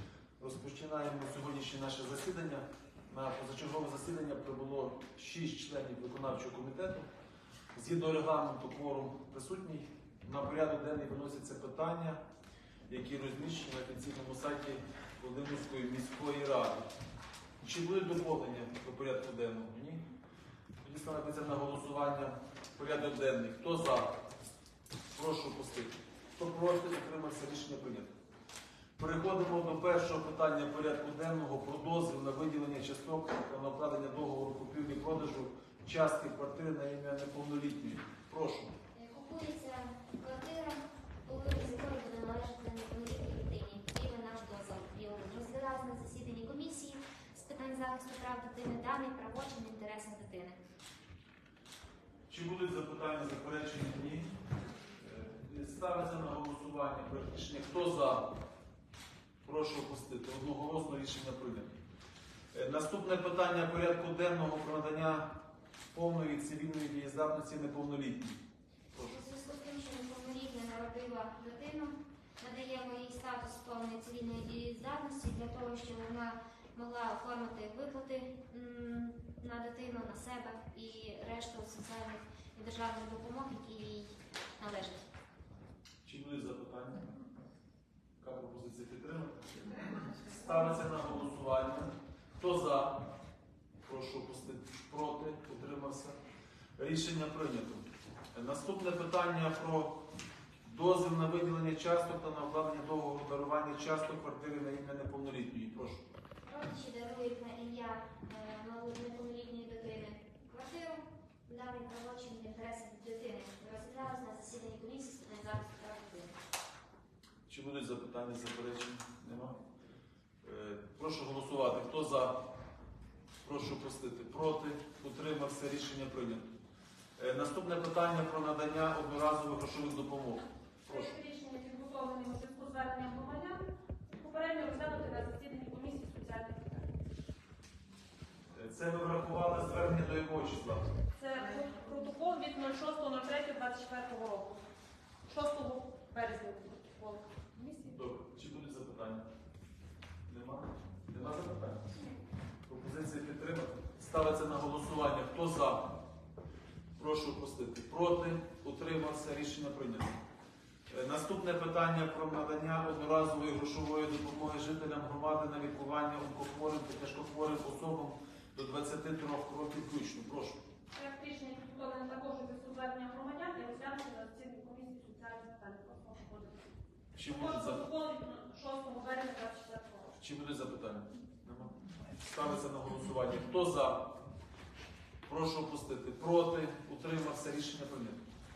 Розпочинаємо сьогоднішнє наше засідання. На позачергове засідання прибуло 6 членів виконавчого комітету. Згідно регламенту, кворум присутній. На порядок денний виносяться питання, які розміщені на офіційному сайті Володимирської міської ради. Чи будуть доповнення до порядку денного? Ні. Тоді ставиться на голосування порядок денний. Хто за? Прошу пустити. Хто проти, утримався рішення прийнято. Переходимо до першого питання порядку денного про дозвіл на виділення часток та на укладення договору купівлі-продажу частки квартири на ім'я неповнолітньої. Прошу. Купується квартира, з якої буде належати неповнолітній дитині. Ви наш дозвіл. Розглядали на засіданні комісії з питань захисту прав дитини, даний правочин в інтересах дитини. Чи будуть запитання, заперечення? Ні. Ставиться на голосування проект рішення. Хто за? Прошу опустити. Одноголосно рішення прийнято. Е, Наступне питання порядку денного про надання повної цивільної дієздатності неповнолітній. У зв'язку з тим, що неповнолітня народила дитину, надаємо їй статус повної цивільної дієздатності для того, щоб вона могла оформити виплати на дитину, на себе і решту соціальних і державних допомог, які їй належать. Чи запитання? Яка пропозиція підтримати? Ставиться на голосування. Хто за? Прошу опустити. Проти? Утримався. Рішення прийнято. Наступне питання про дозвіл на виділення часток та на укладення договору дарування часток квартири на ім'я неповнолітньої. Прошу. Родичі дарують на ім'я е, неповнолітньої дитини квартиру. Даний правочин в інтересах дитини розглядалось на засіданні комісії з питань захисту прав дитини. Чи будуть запитання, заперечення? Нема? Е, Прошу голосувати. Хто за? Прошу пустити. Проти? Утримався. Рішення прийнято. Е, Наступне питання про надання одноразових грошових допомог. Прошу. Рішення підготовлений у зв'язку з зверненням громадян. Попередньо розглянути на засіданні комісії соціальних питань. Це ви врахували звернення до якого числа? Це протокол від 06.03.24 року. 6 березня протокол комісії. Добре. Чи будуть запитання? Нема? Нема запитань? Пропозиція підтримати. Ставиться на голосування. Хто за? Прошу опустити. Проти? Утримався. Рішення прийнято. Е, Наступне питання про надання одноразової грошової допомоги жителям громади на лікування онкохворим та тяжкохворим особам до 23 років включно. Прошу. Рішення підготовлений також у зв'язку громадян і розглянути на засіданні комісії соціальних питань. Чи будуть, за- Протокол від 6 березня 24 року. Чи будуть запитання? Нема. Ставиться на голосування. Хто за? Прошу опустити. Проти? Утримався. Рішення прийнято.